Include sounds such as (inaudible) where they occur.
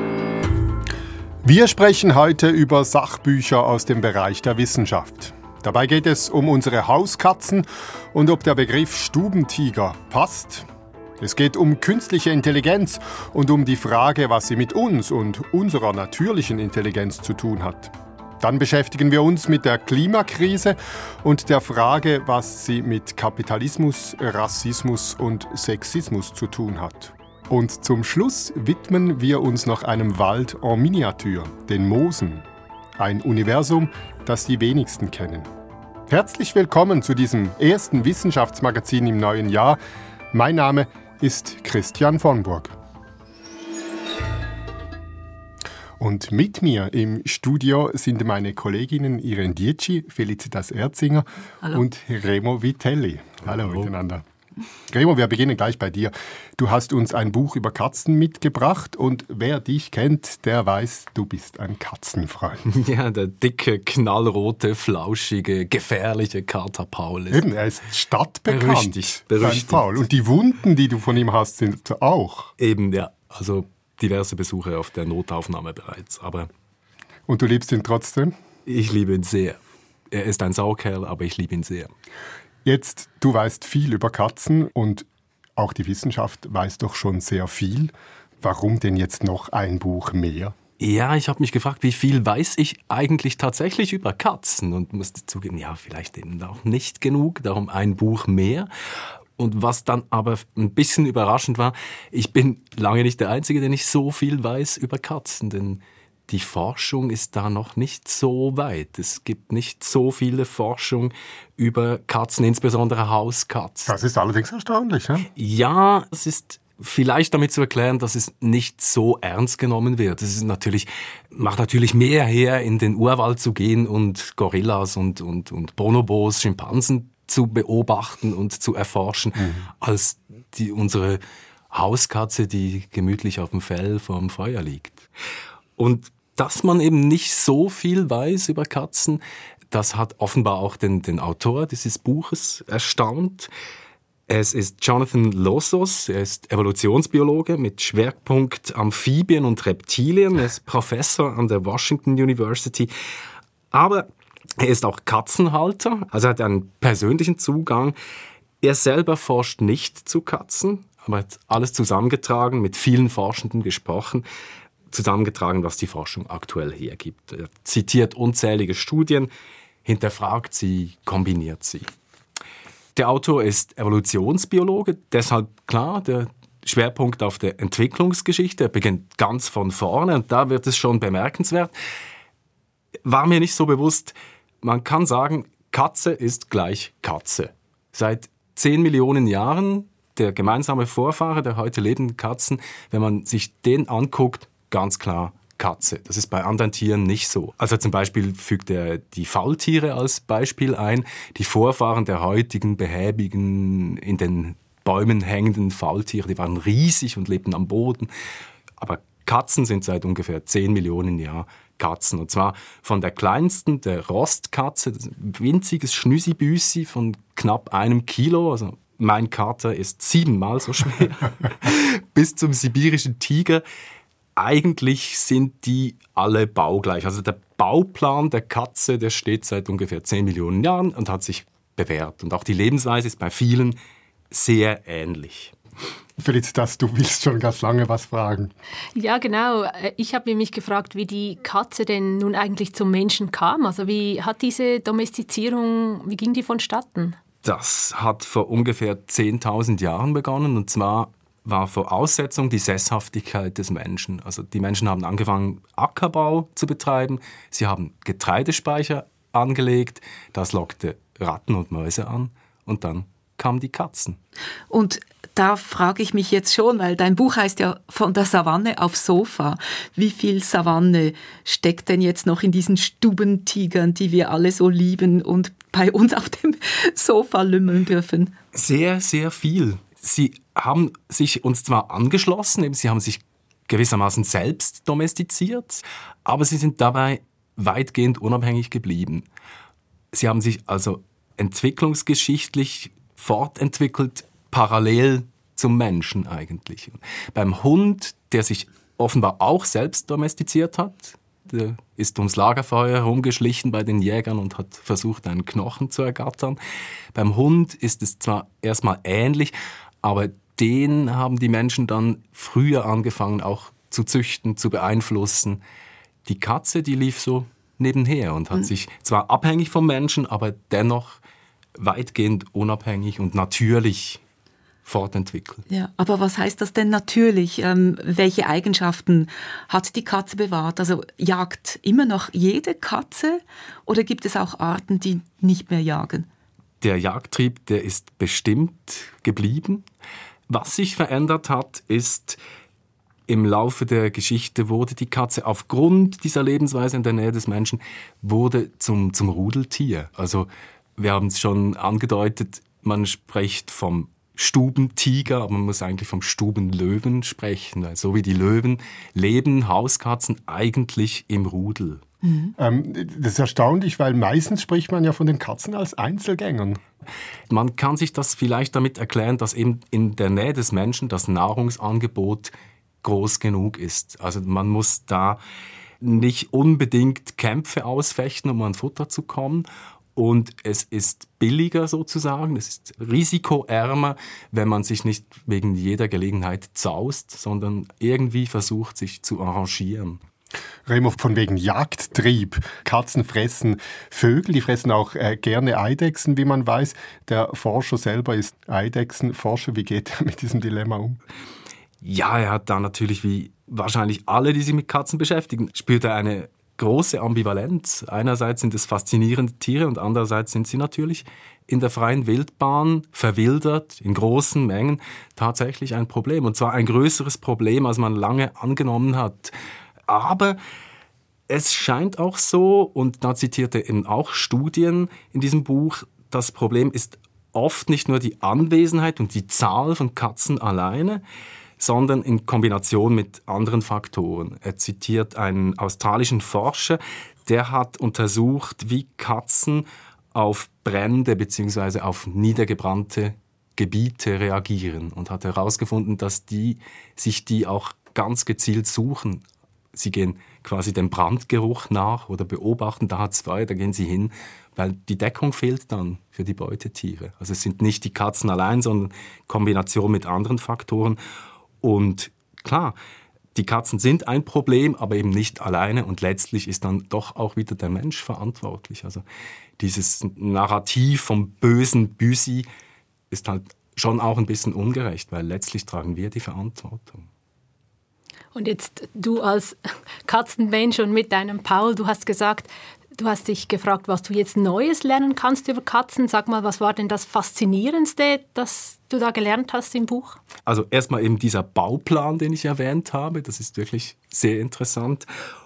Wir sprechen heute über Sachbücher aus dem Bereich der Wissenschaft. Dabei geht es um unsere Hauskatzen und ob der Begriff Stubentiger passt. Es geht um künstliche Intelligenz und um die Frage, was sie mit uns und unserer natürlichen Intelligenz zu tun hat. Dann beschäftigen wir uns mit der Klimakrise und der Frage, was sie mit Kapitalismus, Rassismus und Sexismus zu tun hat. Und zum Schluss widmen wir uns noch einem Wald en Miniatur, den Moosen. Ein Universum, das die wenigsten kennen. Herzlich willkommen zu diesem ersten Wissenschaftsmagazin im neuen Jahr. Mein Name ist Christian von Und mit mir im Studio sind meine Kolleginnen Irene Dietschi, Felicitas Erzinger Hallo. und Remo Vitelli. Hallo, Hallo miteinander. Remo, wir beginnen gleich bei dir. Du hast uns ein Buch über Katzen mitgebracht und wer dich kennt, der weiß, du bist ein Katzenfreund. (laughs) Ja, der dicke, knallrote, flauschige, gefährliche Kater Paul ist. Eben, er ist stadtbekannt. Berüchtigt, berüchtigt. Paul. Und die Wunden, die du von ihm hast, sind auch. Eben, ja. Also diverse Besuche auf der Notaufnahme bereits. Aber Und du liebst ihn trotzdem? Ich liebe ihn sehr. Er ist ein Saukerl, aber ich liebe ihn sehr. Jetzt, du weißt viel über Katzen und auch die Wissenschaft weiß doch schon sehr viel. Warum denn jetzt noch ein Buch mehr? Ja, ich habe mich gefragt, wie viel weiß ich eigentlich tatsächlich über Katzen und musste zugeben, ja, vielleicht eben auch nicht genug, darum ein Buch mehr. Und was dann aber ein bisschen überraschend war, ich bin lange nicht der Einzige, der nicht so viel weiß über Katzen, denn die Forschung ist da noch nicht so weit. Es gibt nicht so viele Forschung über Katzen, insbesondere Hauskatzen. Das ist allerdings erstaunlich, ja? Ja, es ist vielleicht damit zu erklären, dass es nicht so ernst genommen wird. Es ist natürlich, macht natürlich mehr her, in den Urwald zu gehen und Gorillas und, und, und Bonobos, Schimpansen zu beobachten und zu erforschen, mhm. als die, unsere Hauskatze, die gemütlich auf dem Fell vorm Feuer liegt. Und dass man eben nicht so viel weiß über Katzen, das hat offenbar auch den, den Autor dieses Buches erstaunt. Es ist Jonathan Losos, er ist Evolutionsbiologe mit Schwerpunkt Amphibien und Reptilien, er ist Professor an der Washington University. Aber er ist auch Katzenhalter, also hat einen persönlichen Zugang. Er selber forscht nicht zu Katzen, aber hat alles zusammengetragen, mit vielen Forschenden gesprochen, zusammengetragen, was die Forschung aktuell hergibt. Er zitiert unzählige Studien, hinterfragt sie, kombiniert sie. Der Autor ist Evolutionsbiologe, deshalb klar, der Schwerpunkt auf der Entwicklungsgeschichte. Er beginnt ganz von vorne und da wird es schon bemerkenswert. War mir nicht so bewusst, man kann sagen, Katze ist gleich Katze. Seit 10 Millionen Jahren der gemeinsame Vorfahre der heute lebenden Katzen, wenn man sich den anguckt, ganz klar Katze. Das ist bei anderen Tieren nicht so. Also zum Beispiel fügt er die Faultiere als Beispiel ein. Die Vorfahren der heutigen behäbigen, in den Bäumen hängenden Faultiere, die waren riesig und lebten am Boden. Aber Katzen sind seit ungefähr 10 Millionen Jahren Katzen. Und zwar von der kleinsten, der Rostkatze, ein winziges Schnüsibüsi von knapp einem Kilo, also mein Kater ist siebenmal so schwer, (laughs) bis zum sibirischen Tiger. Eigentlich sind die alle baugleich. Also der Bauplan der Katze, der steht seit ungefähr 10 Millionen Jahren und hat sich bewährt. Und auch die Lebensweise ist bei vielen sehr ähnlich. Felicitas, du willst schon ganz lange was fragen. Ja, genau. Ich habe mich gefragt, wie die Katze denn nun eigentlich zum Menschen kam. Also wie hat diese Domestizierung, wie ging die vonstatten? Das hat vor ungefähr 10.000 Jahren begonnen und zwar war Voraussetzung die Sesshaftigkeit des Menschen. Also die Menschen haben angefangen, Ackerbau zu betreiben, sie haben Getreidespeicher angelegt, das lockte Ratten und Mäuse an und dann kamen die Katzen. Und da frage ich mich jetzt schon, weil dein Buch heißt ja von der Savanne aufs Sofa. Wie viel Savanne steckt denn jetzt noch in diesen Stubentigern, die wir alle so lieben und bei uns auf dem (laughs) Sofa lümmeln dürfen? Sehr, sehr viel. Sie haben sich uns zwar angeschlossen, eben sie haben sich gewissermaßen selbst domestiziert, aber sie sind dabei weitgehend unabhängig geblieben. Sie haben sich also entwicklungsgeschichtlich fortentwickelt parallel zum Menschen eigentlich. Beim Hund, der sich offenbar auch selbst domestiziert hat, der ist ums Lagerfeuer herumgeschlichen bei den Jägern und hat versucht, einen Knochen zu ergattern. Beim Hund ist es zwar erstmal ähnlich, aber den haben die Menschen dann früher angefangen auch zu züchten, zu beeinflussen. Die Katze, die lief so nebenher und hat mhm. sich zwar abhängig vom Menschen, aber dennoch weitgehend unabhängig und natürlich fortentwickelt. Ja, aber was heißt das denn natürlich? Ähm, welche Eigenschaften hat die Katze bewahrt? Also jagt immer noch jede Katze oder gibt es auch Arten, die nicht mehr jagen? Der Jagdtrieb, der ist bestimmt geblieben. Was sich verändert hat, ist, im Laufe der Geschichte wurde die Katze aufgrund dieser Lebensweise in der Nähe des Menschen wurde zum, zum Rudeltier. Also wir haben es schon angedeutet, man spricht vom Stubentiger, aber man muss eigentlich vom Stubenlöwen sprechen. So wie die Löwen leben Hauskatzen eigentlich im Rudel. Mhm. Ähm, das ist erstaunlich, weil meistens spricht man ja von den Katzen als Einzelgängern. Man kann sich das vielleicht damit erklären, dass eben in der Nähe des Menschen das Nahrungsangebot groß genug ist. Also man muss da nicht unbedingt Kämpfe ausfechten, um an Futter zu kommen und es ist billiger sozusagen, es ist risikoärmer, wenn man sich nicht wegen jeder Gelegenheit zaust, sondern irgendwie versucht, sich zu arrangieren. Remo, von wegen Jagdtrieb. Katzen fressen Vögel, die fressen auch äh, gerne Eidechsen, wie man weiß. Der Forscher selber ist Eidechsenforscher. Wie geht er mit diesem Dilemma um? Ja, er hat da natürlich, wie wahrscheinlich alle, die sich mit Katzen beschäftigen, spürt er eine große Ambivalenz. Einerseits sind es faszinierende Tiere und andererseits sind sie natürlich in der freien Wildbahn verwildert, in großen Mengen, tatsächlich ein Problem. Und zwar ein größeres Problem, als man lange angenommen hat. Aber es scheint auch so, und da zitiert er eben auch Studien in diesem Buch, das Problem ist oft nicht nur die Anwesenheit und die Zahl von Katzen alleine, sondern in Kombination mit anderen Faktoren. Er zitiert einen australischen Forscher, der hat untersucht, wie Katzen auf Brände bzw. auf niedergebrannte Gebiete reagieren und hat herausgefunden, dass die sich die auch ganz gezielt suchen. Sie gehen quasi dem Brandgeruch nach oder beobachten, da hat es Feuer, da gehen sie hin, weil die Deckung fehlt dann für die Beutetiere. Also es sind nicht die Katzen allein, sondern Kombination mit anderen Faktoren. Und klar, die Katzen sind ein Problem, aber eben nicht alleine und letztlich ist dann doch auch wieder der Mensch verantwortlich. Also dieses Narrativ vom bösen Büsi ist halt schon auch ein bisschen ungerecht, weil letztlich tragen wir die Verantwortung. Und jetzt du als Katzenmensch und mit deinem Paul, du hast gesagt, Du hast dich gefragt, was du jetzt Neues lernen kannst über Katzen. Sag mal, was war denn das Faszinierendste, das du da gelernt hast im Buch? Also erstmal eben dieser Bauplan, den ich erwähnt habe. Das ist wirklich sehr interessant.